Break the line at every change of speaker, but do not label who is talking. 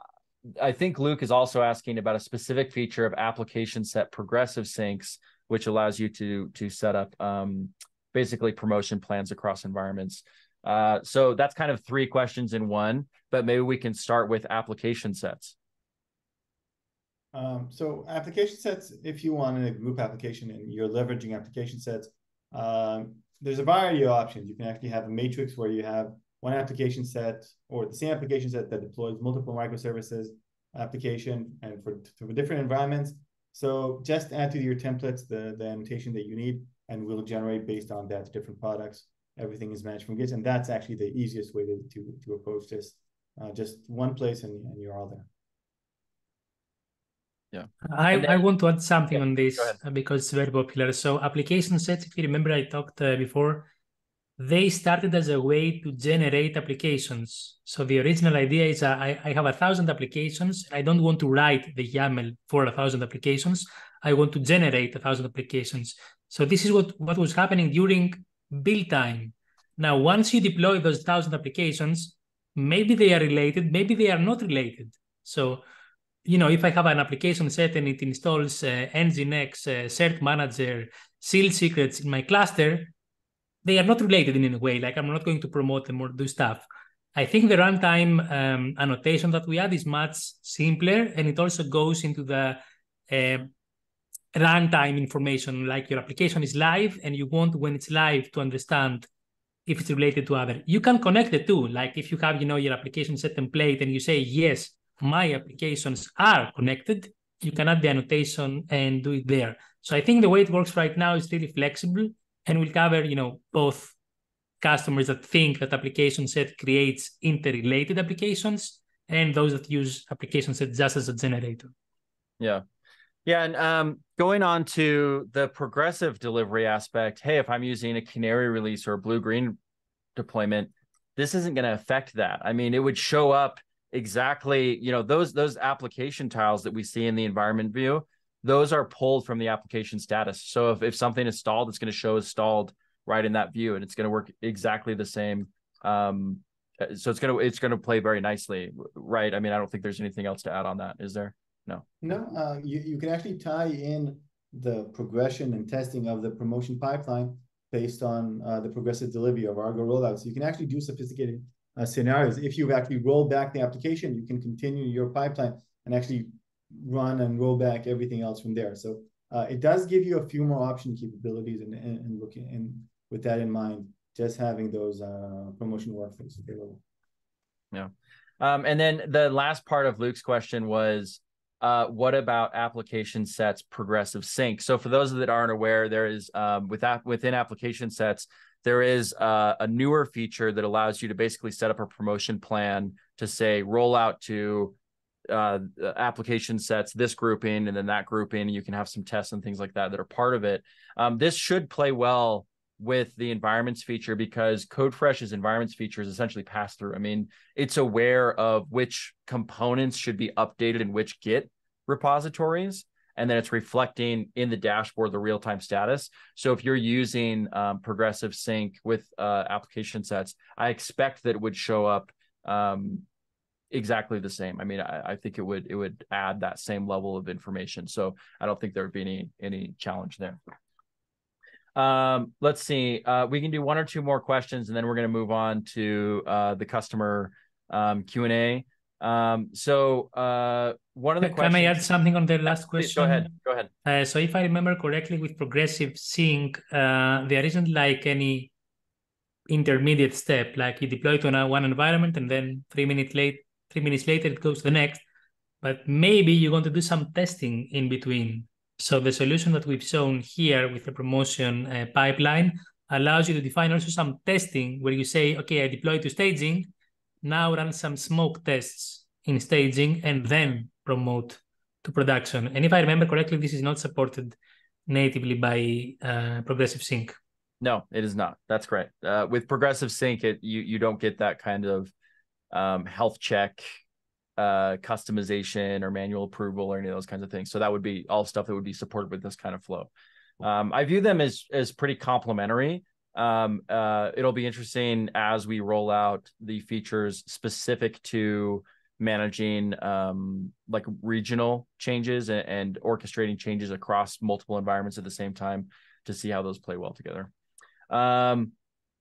I think Luke is also asking about a specific feature of application set progressive syncs, which allows you to to set up um, basically promotion plans across environments. Uh, so that's kind of three questions in one, but maybe we can start with application sets.
Um, so application sets, if you want a group application and you're leveraging application sets, um, there's a variety of options. You can actually have a matrix where you have one application set or the same application set that deploys multiple microservices application and for, for different environments. So just add to your templates the, the annotation that you need, and we'll generate based on that different products. Everything is managed from Git, and that's actually the easiest way to, to, to approach this. Uh, just one place and, and you're all there.
Yeah.
I, then, I want to add something yeah, on this uh, because it's very popular. So application sets, if you remember, I talked uh, before, they started as a way to generate applications. So the original idea is uh, I, I have a thousand applications. I don't want to write the YAML for a thousand applications. I want to generate a thousand applications. So this is what, what was happening during build time. Now, once you deploy those thousand applications, maybe they are related, maybe they are not related. So you know, if I have an application set and it installs uh, Nginx, uh, Cert Manager, Sealed Secrets in my cluster, they are not related in any way. Like I'm not going to promote them or do stuff. I think the runtime um, annotation that we add is much simpler, and it also goes into the uh, runtime information. Like your application is live, and you want when it's live to understand if it's related to other. You can connect the two. Like if you have, you know, your application set template, and you say yes, my applications are connected, you can add the annotation and do it there. So I think the way it works right now is really flexible and will cover, you know, both customers that think that application set creates interrelated applications and those that use application set just as a generator.
Yeah. Yeah, and um, going on to the progressive delivery aspect, hey, if I'm using a Canary release or a blue green deployment, this isn't going to affect that. I mean, it would show up exactly you know those those application tiles that we see in the environment view those are pulled from the application status. So if, if something is stalled it's going to show stalled right in that view and it's going to work exactly the same um so it's going to it's going to play very nicely right? I mean i don't think there's anything else to add on that is there? No.
No uh, you, you can actually tie in the progression and testing of the promotion pipeline based on uh, the progressive delivery of argo rollouts. You can actually do sophisticated uh, scenarios. If you've actually rolled back the application, you can continue your pipeline and actually run and roll back everything else from there. So uh, it does give you a few more option capabilities and, and, and looking and with that in mind, just having those uh, promotion workflows available.
Yeah. Um, and then the last part of Luke's question was, uh, what about application sets progressive sync? So for those that aren't aware, there is um, with within application sets, there is uh, a newer feature that allows you to basically set up a promotion plan to say roll out to uh, application sets, this grouping, and then that grouping. You can have some tests and things like that that are part of it. Um, this should play well with the environments feature because CodeFresh's environments feature is essentially pass through. I mean, it's aware of which components should be updated in which Git repositories, and then it's reflecting in the dashboard the real time status. So if you're using um, progressive sync with uh, application sets, I expect that it would show up um, exactly the same. I mean, I, I, think it would it would add that same level of information. So I don't think there would be any any challenge there. Um, let's see. Uh, we can do one or two more questions, and then we're going to move on to uh, the customer um, Q and A. Um, so uh, one of the
can
questions.
Can I add something on the last question?
Go ahead. Go ahead.
Uh, so if I remember correctly, with progressive sync, uh, there isn't like any intermediate step. Like you deploy to one environment, and then three minutes late, three minutes later, it goes to the next. But maybe you're going to do some testing in between. So the solution that we've shown here with the promotion uh, pipeline allows you to define also some testing where you say, okay, I deploy to staging, now run some smoke tests in staging and then promote to production. And if I remember correctly, this is not supported natively by uh, Progressive Sync.
No, it is not. That's correct. Uh, with Progressive Sync, it you you don't get that kind of um, health check uh, customization or manual approval or any of those kinds of things. So that would be all stuff that would be supported with this kind of flow. Um, I view them as as pretty complementary. Um, uh, it'll be interesting as we roll out the features specific to managing um, like regional changes and, and orchestrating changes across multiple environments at the same time to see how those play well together. Um,